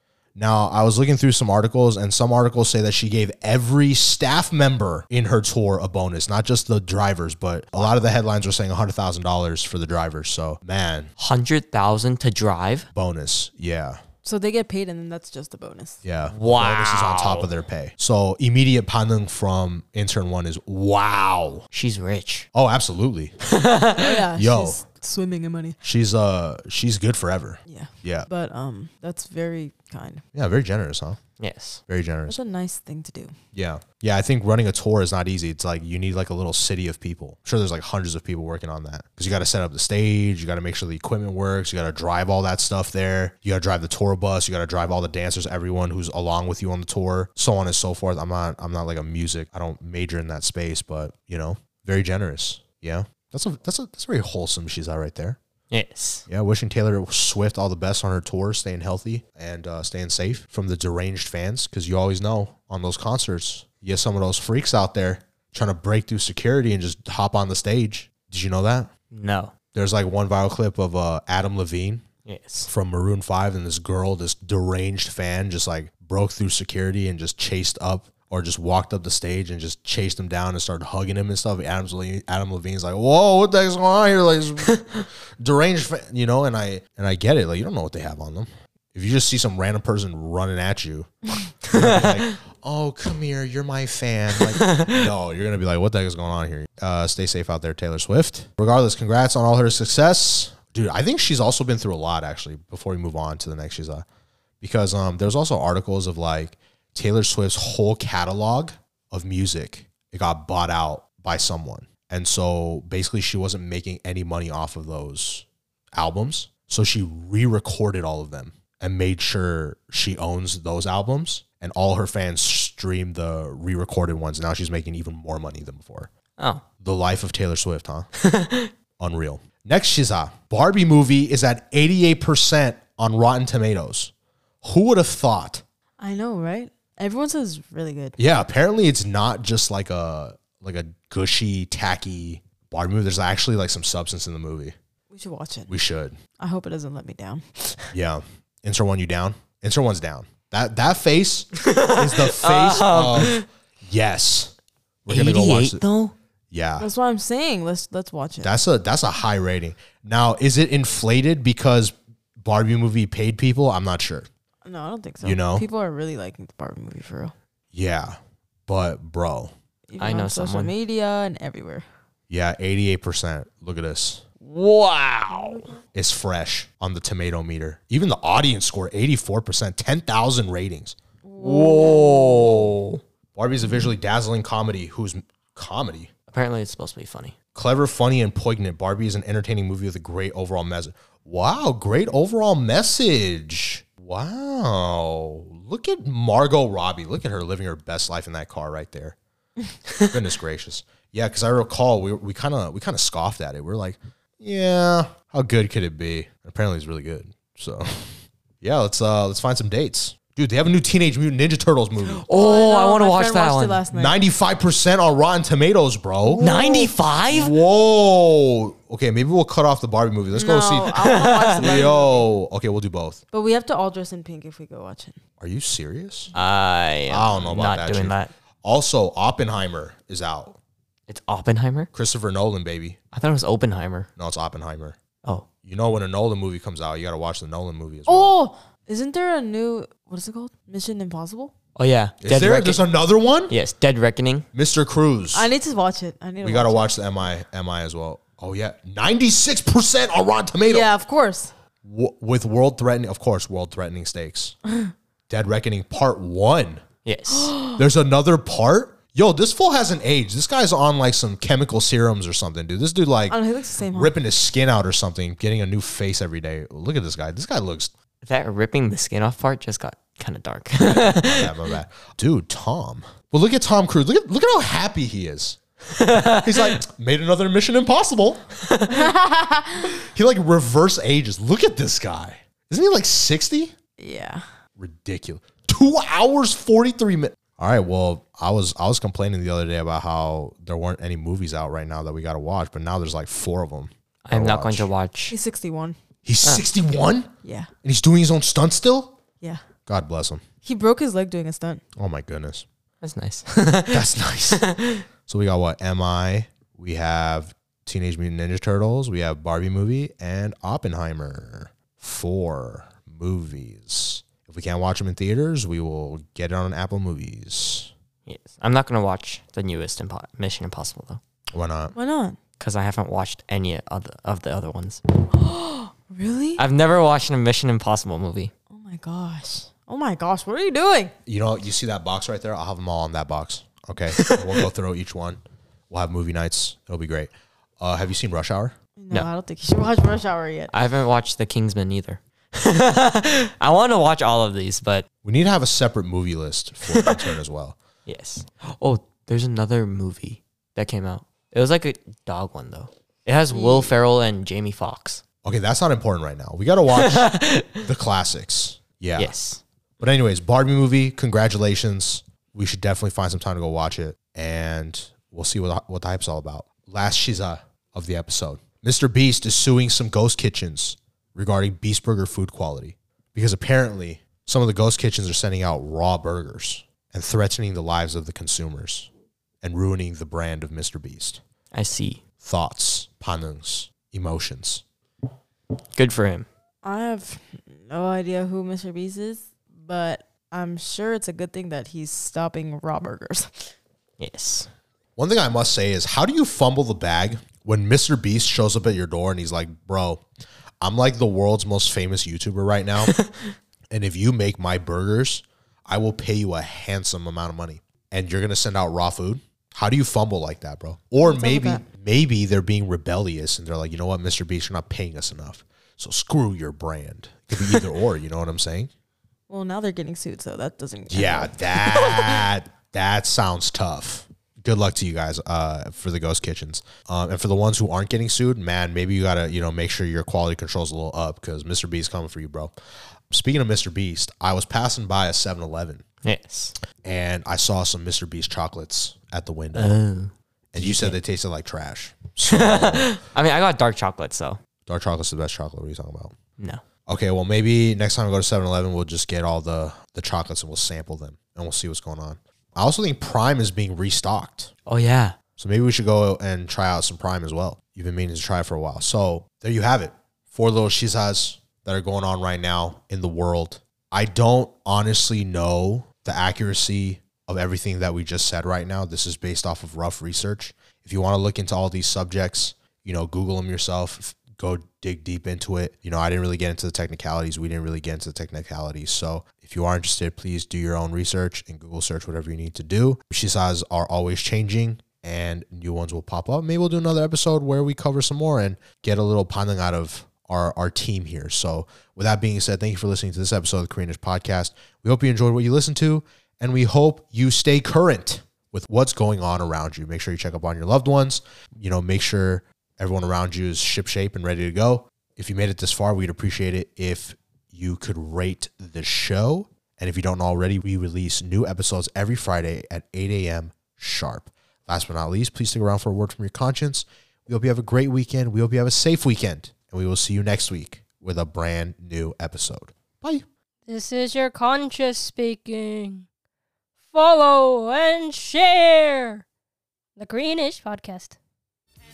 Now, I was looking through some articles, and some articles say that she gave every staff member in her tour a bonus, not just the drivers, but a lot of the headlines were saying $100,000 for the drivers. So, man, 100,000 to drive? bonus. Yeah. So they get paid, and then that's just a bonus. Yeah. Wow. This is on top of their pay. So immediate pandung from intern one is wow. She's rich. Oh, absolutely. Oh yeah. Yo, she's swimming in money. She's uh she's good forever. Yeah. Yeah. But um, that's very kind. Yeah, very generous, huh? Yes. Very generous. That's a nice thing to do. Yeah. Yeah, I think running a tour is not easy. It's like you need like a little city of people. I'm sure there's like hundreds of people working on that because you got to set up the stage. You got to make sure the equipment works. You got to drive all that stuff there. You got to drive the tour bus. You got to drive all the dancers, everyone who's along with you on the tour, so on and so forth. I'm not, I'm not like a music. I don't major in that space, but you know, very generous. Yeah. That's a, that's a, that's very wholesome. She's out right there. Yes. Yeah, wishing Taylor Swift all the best on her tour, staying healthy and uh, staying safe from the deranged fans, because you always know on those concerts, you have some of those freaks out there trying to break through security and just hop on the stage. Did you know that? No. There's like one viral clip of uh, Adam Levine Yes. from Maroon 5, and this girl, this deranged fan, just like broke through security and just chased up or just walked up the stage and just chased him down and started hugging him and stuff. Adam's Levine, Adam Levine's like, "Whoa, what the heck's going on here?" Like deranged, fa- you know. And I and I get it. Like you don't know what they have on them. If you just see some random person running at you, you're gonna be like, oh come here, you're my fan. Like, no, you're gonna be like, what the heck is going on here? Uh, stay safe out there, Taylor Swift. Regardless, congrats on all her success, dude. I think she's also been through a lot actually. Before we move on to the next, she's uh, because um, there's also articles of like Taylor Swift's whole catalog of music. It got bought out by someone, and so basically she wasn't making any money off of those albums. So she re-recorded all of them and made sure she owns those albums, and all her fans stream the re-recorded ones. Now she's making even more money than before. Oh. The life of Taylor Swift, huh? Unreal. Next, Shiza. Barbie movie is at 88% on Rotten Tomatoes. Who would have thought? I know, right? Everyone says it's really good. Yeah, apparently it's not just like a like a gushy, tacky Barbie movie. There's actually like some substance in the movie. We should watch it. We should. I hope it doesn't let me down. Yeah. Insert one, you down. Insert one's down. That that face is the face of yes. We're gonna go watch 88 it. though? Yeah. That's what I'm saying. Let's let's watch it. That's a that's a high rating. Now, is it inflated because Barbie movie paid people? I'm not sure. no, I don't think so. You know? people are really liking the Barbie movie for real. Yeah. But bro, Even I know on social someone. media and everywhere. yeah, 88%. Look at this. Wow. It's fresh on the tomato meter. Even the audience score 84%, 10,000 ratings. Whoa. Barbie's a visually dazzling comedy whose comedy Apparently it's supposed to be funny. Clever, funny, and poignant, Barbie is an entertaining movie with a great overall message. Wow, great overall message. Wow. Look at Margot Robbie. Look at her living her best life in that car right there. Goodness gracious. Yeah, because I recall we we kind of we kind of scoffed at it. We are like, yeah, how good could it be? Apparently, it's really good. So, yeah, let's uh let's find some dates, dude. They have a new Teenage Mutant Ninja Turtles movie. Oh, I know, want to my watch friend that watched It one. last night. Ninety five percent on Rotten Tomatoes, bro. 95? Whoa. Okay, maybe we'll cut off the Barbie movie. Let's No, go I see. want to watch the Barbie. Yo. Okay, we'll do both. But we have to all dress in pink if we go watch it. Are you serious? Uh, I am I don't know about not that, doing Chief. that. Also, Oppenheimer is out. It's Oppenheimer? Christopher Nolan, baby. I thought it was Oppenheimer. No, it's Oppenheimer. Oh. You know when a Nolan movie comes out, you gotta watch the Nolan movie as well. Oh, isn't there a new what is it called? Mission Impossible. Oh yeah. is there Reckoning. there's another one? Yes, Dead Reckoning. Mr. Cruz. I need to watch it. I need. we to gotta watch. watch the MI MI as well. Oh yeah. Ninety six percent on Rotten Tomatoes. it. Yeah, of course. W- with world threatening of course, world threatening stakes. Dead Reckoning Part One. Yes. There's another part. Yo, this fool hasn't aged. This guy's on like some chemical serums or something, dude. This dude like I don't know. Oh, He looks the same. Huh? ripping his skin out or something, getting a new face every day. Look at this guy. This guy looks that ripping the skin off part just got kind of dark. my bad, my bad. Dude, Tom. Well, look at Tom Cruise. Look at look at how happy he is. He's like made another Mission Impossible. he like reverse ages. Look at this guy. Isn't he like sixty? Yeah. ridiculous. Two hours forty three minutes. All right. Well, I was I was complaining the other day about how there weren't any movies out right now that we got to watch, but now there's like four of them. I'm not going to watch. He's sixty-one. He's sixty one and Yeah. he's doing his own stunt still. Yeah. God bless him. He broke his leg doing a stunt. Oh my goodness, That's nice. that's nice. so we got what? Mi. We have Teenage Mutant Ninja Turtles. We have Barbie movie and Oppenheimer. Four movies. If we can't watch them in theaters, we will get it on Apple Movies. yes. I'm not going to watch the newest Impo- Mission Impossible though. Why not? Why not? because I haven't watched any other of the other ones. Really? I've never watched a Mission Impossible movie. oh my gosh. Oh my gosh. What are you doing? You know, you see that box right there? I'll have them all on that box. Okay. we'll go through each one. We'll have movie nights. It'll be great. Uh, have you seen Rush Hour? No, No. I don't think you should watch Rush Hour yet. I haven't watched The Kingsman either. I want to watch all of these, but We need to have a separate movie list for intern as well. yes. Oh, there's another movie that came out. It was like a dog one though. It has Will Ferrell and Jamie Foxx. Okay, that's not important right now. We got to watch the classics. Yeah. Yes. But anyways, Barbie movie, congratulations. We should definitely find some time to go watch it and we'll see what what the hype's all about. Last shiza of the episode. Mr. Beast is suing some ghost kitchens regarding Beast Burger food quality because apparently some of the ghost kitchens are sending out raw burgers and threatening the lives of the consumers and ruining the brand of Mr. Beast. I see. Thoughts, panungs, emotions. Good for him. I have no idea who Mr. Beast is, but I'm sure it's a good thing that he's stopping raw burgers. Yes. One thing I must say is, how do you fumble the bag when Mr. Beast shows up at your door and he's like, bro, I'm like the world's most famous YouTuber right now. and if you make my burgers, I will pay you a handsome amount of money and you're going to send out raw food. How do you fumble like that, bro? Or with maybe that? maybe they're being rebellious and they're like, you know what, Mr. Beast, you're not paying us enough. So screw your brand. It could be either or, you know what I'm saying? Well, now they're getting sued, so that doesn't. Yeah, that that sounds tough. Good luck to you guys uh, for the ghost kitchens, um, and for the ones who aren't getting sued, man, maybe you gotta you know make sure your quality control's a little up because Mr. Beast coming for you, bro. Speaking of Mr. Beast, I was passing by a 7-Eleven Yes. and I saw some Mr. Beast chocolates at the Uh, window, Oh. and you said they tasted like trash. So I mean, I got dark chocolate, so dark chocolate's the best chocolate. What are you talking about? no. Okay, well maybe next time I go to 7-Eleven, we'll just get all the the chocolates and we'll sample them and we'll see what's going on. I also think Prime is being restocked. Oh yeah. So maybe we should go and try out some Prime as well. You've been meaning to try it for a while. So there you have it. Four little shizas that are going on right now in the world. I don't honestly know the accuracy of everything that we just said right now. This is based off of rough research. If you want to look into all these subjects, you know, Google them yourself. Go dig deep into it. You know, I didn't really get into the technicalities. We didn't really get into the technicalities. So if you are interested, please do your own research and Google search whatever you need to do. Shisas are always changing and new ones will pop up. Maybe we'll do another episode where we cover some more and get a little pandang out of our, our team here. So with that being said, thank you for listening to this episode of the Koreanish Podcast. We hope you enjoyed what you listened to and we hope you stay current with what's going on around you. Make sure you check up on your loved ones. You know, make sure everyone around you is ship shape and ready to go. If you made it this far, we'd appreciate it if you could rate the show. And if you don't know already, we release new episodes every Friday at 8 a.m. sharp. Last but not least, please stick around for a word from your conscience. We hope you have a great weekend. We hope you have a safe weekend. And we will see you next week with a brand new episode. Bye. This is your conscious speaking. Follow and share the Greenish podcast.